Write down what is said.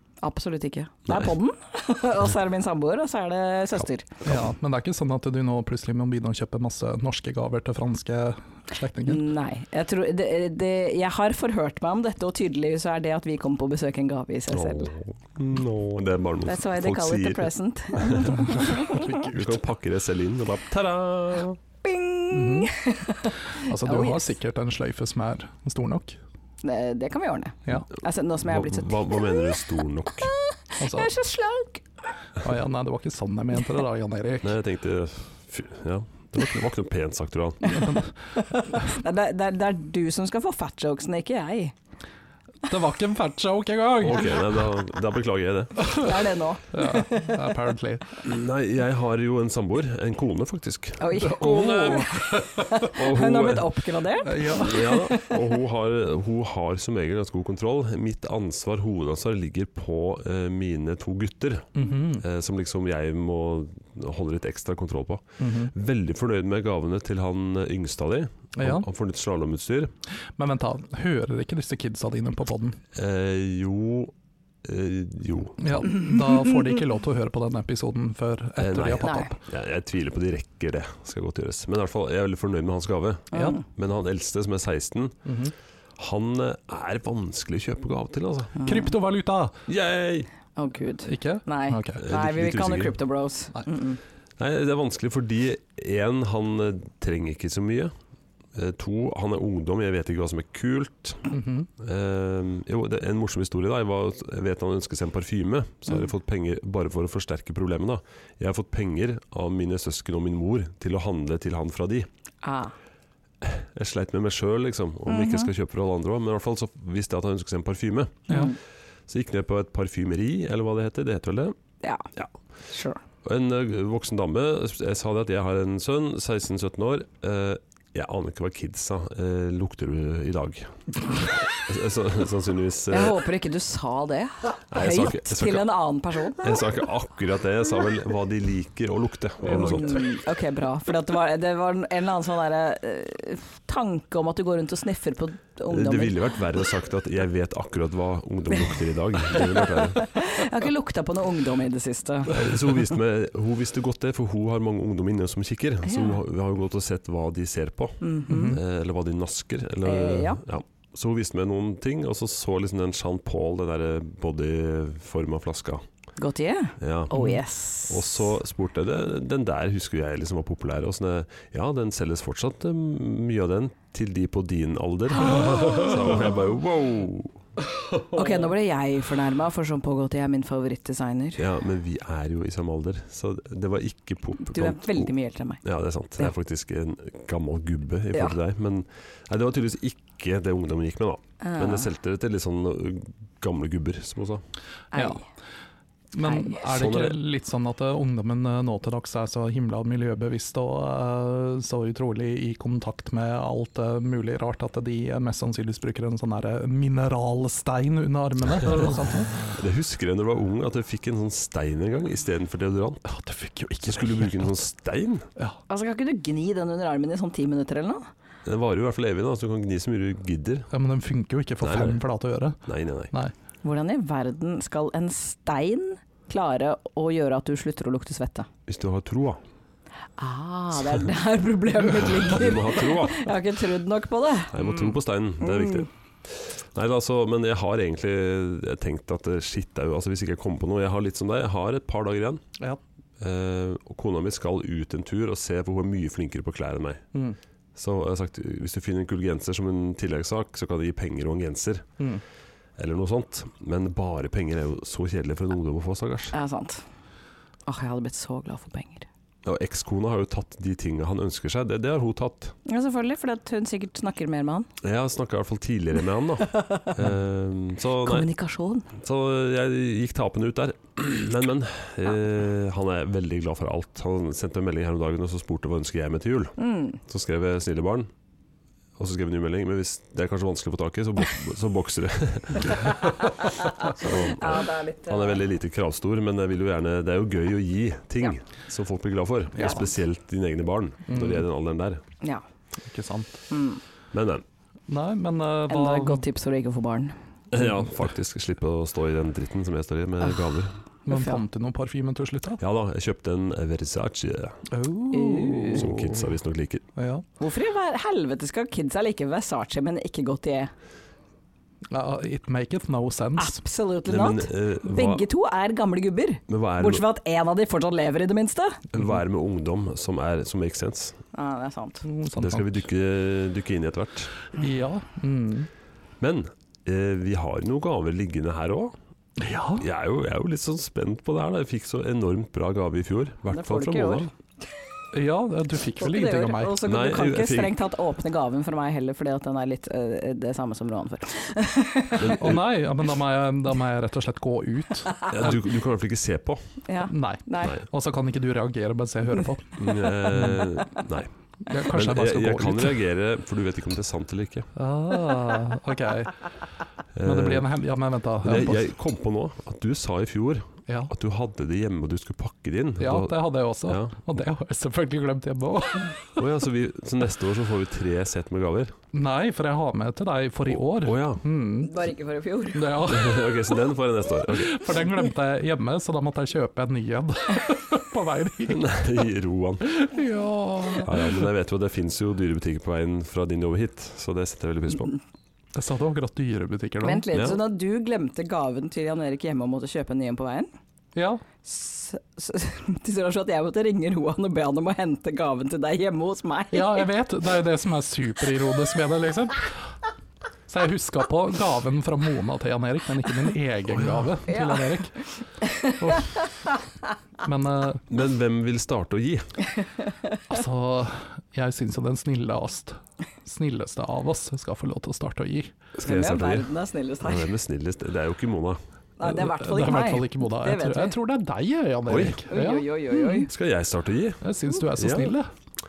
Absolutt ikke. Det Nei. er podden, og så er det min samboer, og så er det søster. Ja, men det er ikke sånn at du nå plutselig må begynne å kjøpe masse norske gaver til franske slektninger? Nei. Jeg, tror, det, det, jeg har forhørt meg om dette, og tydeligvis så er det at vi kommer på besøk en gave i seg selv. Åh, nå, det er bare noe That's why they folk call it sier. the present. Du kan pakke det selv inn, og da ta-da! Bing! Mhm. Altså, du Oh, har yes. sikkert en sløyfe som er stor nok. Det, det kan vi ordne. Ja. Altså, nå som jeg er blitt så Hva, hva mener du stor nok? Altså, Jeg er så slank! å ja, nei, det var ikke sånn jeg mente det da, Jan Erik. Nei, jeg tenkte fy, Ja. Det var, ikke- det var ikke noe pent sagt, Roan. Nei, Det, det, det er du som skal få fat jokesene, ikke jeg. Det var ikke en fat joke engang! Ok, nei, da, da beklager jeg det. Det er det nå. Ja, apparently. Nei, jeg har jo en samboer. En kone, faktisk. Oi. Og Hun har blitt oppgradert. Ja. Ja, da. og hun har, hun har som regel ganske god kontroll. Mitt ansvar, hovedansvar ligger på eh, mine to gutter, Mhm, eh, som liksom jeg må holde litt ekstra kontroll på. mhm. Veldig fornøyd med gavene til han eh, yngste av de. Han, ja. han får nytt slalåmutstyr. Men vent, da. Hører ikke disse kidsa dine på poden? Eh, jo eh, Jo. Ja, da får de ikke lov til å høre på den episoden før Eh, etter nei. de har tatt opp. Jeg, jeg tviler på de rekker det, skal godt gjøres. Men i hvert fall, jeg er veldig fornøyd med hans gave. Ja. Mm. Men han eldste, som er 16, Mhm. han eh, er vanskelig å kjøpe gave til, altså. Mm. Kryptovaluta! Yay! Å gud. Ikke? Nei. Ok. Eh, Nei, vi vil Litt ikke ha noe usikker. Crypto Bros. Nei. Mm-mm. Nei, det er vanskelig fordi én, han eh, trenger ikke så mye. Eh, To, han er ungdom, jeg vet ikke hva som er kult. Mhm. Eh, jo, det er en morsom historie. da Jeg, var, jeg vet han ønsker seg en parfyme, så Mm. har jeg fått penger bare for å forsterke problemet. da Jeg har fått penger av mine søsken og min mor til å handle til han fra de. Ah. Jeg sleit med meg sjøl, liksom, om Mhm. jeg ikke skal kjøpe for alle andre òg, men i hvert fall så visste jeg at han ønsket seg en parfyme. Ja. Mm. Så jeg gikk ned på et parfymeri, eller hva det heter. Det heter vel det. Ja. Ja. Sure. Og En ø, voksen dame jeg sa det at jeg har en sønn, 16-17 år. eh, jeg aner ikke hva kidsa eh, lukter du i dag. Så, sannsynligvis eh, Jeg håper ikke du sa det nei, jeg sa høyt ikke- jeg sa til ikke- Eh, en annen person. Jeg sa ikke akkurat det, jeg sa vel hva de liker å lukte. Eller noe sånt. Mm, Ok, bra. For at det, var, det var en eller annen sånn derre eh, tanke om at du går rundt og sniffer Eh, på Det ungdommer. ville vært verre sagt at 'jeg vet akkurat hva ungdom lukter i dag'. Det ville vært verre. Jeg har ikke lukta på noe ungdom i det siste. Eh, Så hun visste, meg, hun visste godt det, for hun har mange ungdom inne som kikker. Så hun har- hun har jo gått og sett hva de ser på. Mhm. Eh, Eller hva de nasker. Eller, Eh, ja. Så hun viste meg noen ting, og så så liksom den Jean Paul, den der bodyforma flaska. Gautier? Ja. Oh yes. Og så spurte jeg det, den der husker jeg liksom var populær. Og sånn, eh, ja, den selges fortsatt, eh, mye av den, til de på din alder. Ah. Så jeg bare wow! Ok, nå ble jeg fornærma, for sånn på Gautier er min favorittdesigner. Ja, men vi er jo i samme alder, så det var ikke pop. Du er veldig mye eldre enn meg. Ja, det er sant. Jeg er faktisk en gammel gubbe i forhold til deg. Men nei, det var tydeligvis ikke det ungdommen Ah, gikk med, da. Men jeg solgte det til litt sånn uh, gamle gubber, som hun sa. Ei. Ja. Men Nei, er det sånn er ikke det. litt sånn at eh, ungdommen eh, nå til dags er så himla miljøbevisst og eh, så utrolig i kontakt med alt eh, mulig rart at de eh, mest sannsynligvis bruker en sånn der eh, mineralstein under armene? eller noe sånt? Det husker jeg når du var ung, at du fikk en sånn stein en gang istedenfor deodorant. Ja, det fikk jo Så skulle du bruke en sånn stein. Ja. Altså, Kan ikke du gni den under armen i sånn ti minutter eller noe? Den varer jo i hvert fall evig, da, så du kan gni så mye du gidder. ja, men den funker jo ikke for Nei, nei. fem flate øre. Nei, nei, nei. Nei. Hvordan i verden skal en stein klare å gjøre at du slutter å lukte svette? Hvis du har troa. Ah, det er der problemet mitt Du ligger. må ha troa. Jeg har ikke trodd nok på det. Nei, Jeg må tro på steinen, det er viktig. Nei, da, altså, men jeg har egentlig jeg tenkt at eh, shit au, altså, hvis ikke jeg kommer på noe Jeg har litt som deg, jeg har et par dager igjen. Ja. Eh, og kona mi skal ut en tur og se på hun er mye flinkere på klær enn meg. Mm. Så jeg har sagt hvis du finner en kul genser som en tilleggssak, så kan du gi penger og en genser. Mm. Eller noe sånt. Men bare penger er jo så kjedelig for en ungdom å få, stakkars. Det er sant. Åh, jeg hadde blitt så glad for penger. Ja, og Ekskona har jo tatt de tinga han ønsker seg, det, det har hun tatt. Ja, selvfølgelig, fordi at hun sikkert snakker mer med han. Jeg har snakka i hvert fall tidligere med han, da. Eh, så, nei, Kommunikasjon. så jeg gikk tapende ut der. Men, men. eh, han er veldig glad for alt. Han sendte en melding her om dagen og så spurte hva ønsker jeg meg til jul. Mm. Så skrev jeg 'snille barn', og så skrev jeg en ny melding. Men hvis det er kanskje vanskelig å få tak i, så, bok så bokser det. så, Ja, det er litt eh, han er veldig lite kravstor, men jeg vil jo gjerne, det er jo gøy å gi ting som folk blir glad for. Ja. Og spesielt dine egne barn, når de er i den alderen der. Ja. Ikke sant. Mm. Men, men. Nei, men eh, Enda et hva, godt tips for å ikke få barn. Mm. Ja, faktisk. Slippe å stå i den dritten som jeg står i, med Ah. gaver. men fant du noen parfyme til slutt, da? Ja da, jeg kjøpte en Versace, Uh. Oh. som kidsa visstnok liker. Ja. Hvorfor i hver- helvete skal kidsa like Versace, men ikke Gautier? Ja, it maketh no sense. Ah. Absolutely Nei, men, not. eh, hva, Begge to er gamle gubber, men hva er, det bortsett fra at en av de fortsatt lever, i det minste. med, hva er det med ungdom som, er, som makes sense? Ja, det er sant. Mm, sant, Det skal vi sant. dykke, dykke inn i etter hvert. Ja. Mm. Men eh, vi har noen gaver liggende her òg. ja. Jeg, er jo- jeg er jo litt sånn spent på det her. Da. Jeg fikk så enormt bra gave i fjor. I Det hvert får fall du fra ikke i år. Mona. Ja, du fikk vel ingenting av meg. Og så Nei, du kan jeg- ikke jeg fikk- strengt tatt åpne gaven for meg heller, fordi at den er litt øh, det samme som Roan før. Men, Å nei, ja, men da må, jeg, da må jeg rett og slett gå ut. ja, du, du kan i hvert fall ikke se på. Ja. Nei. Nei. Nei. Og så kan ikke du reagere mens jeg hører på. Men, eh, nei. Jeg, Men kanskje jeg bare jeg, skal jeg kan gå ut. reagere, for du vet ikke om det er sant eller ikke. Eh, Ah, ok. Men det blir en hem... Ja, men vent, da. jeg, Jeg må- jeg kom på nå at du sa i fjor Ja. at du hadde det hjemme og du skulle pakke det inn. ja, Da- det hadde jeg også. ja. Og det har jeg selvfølgelig glemt hjemme òg. Å ja, så, vi, så neste år så får vi tre sett med gaver? Nei, for jeg har med til deg for i år. Å ja. Mm. Bare ikke for i fjor. Det, ja. ok, Så den får jeg neste år. Ok. For den glemte jeg hjemme, så da måtte jeg kjøpe en ny en på vei dit. Nei, Roan. Ja. Ja, ja, men jeg vet jo at det fins jo dyre butikker på veien fra din jobb hit, så det setter jeg veldig pris på. Jeg sa det var akkurat dyrebutikker nå. Vent litt, Ja. så da du glemte gaven til Jan Erik hjemme og måtte kjøpe en ny en på veien, Ja. s- s- til sånn at jeg måtte ringe Roan og be han om å hente gaven til deg hjemme hos meg. Ja, jeg vet. Det er jo det som er superironisk med det, liksom. Så jeg huska på gaven fra Mona til Jan Erik, men ikke min egen gave til Ja. Jan Erik. Uff. Men eh, Men hvem vil starte å gi? altså, jeg syns jo den snillest, snilleste av oss skal få lov til å starte å gi. Skal Hvem jeg i starte å gi? verden er snillest Ja, her? Hvem er snillest? Det er jo ikke Mona. Nei, det er i hvert fall ikke Det er i hvert meg. fall ikke Mona. Det Jeg, vet tror, jeg tror det er deg, Jan Oi. Erik. Oi, Ja, Mm, oi, oi, oi. Skal jeg starte å gi? jeg syns du er så Ja. snill, jeg.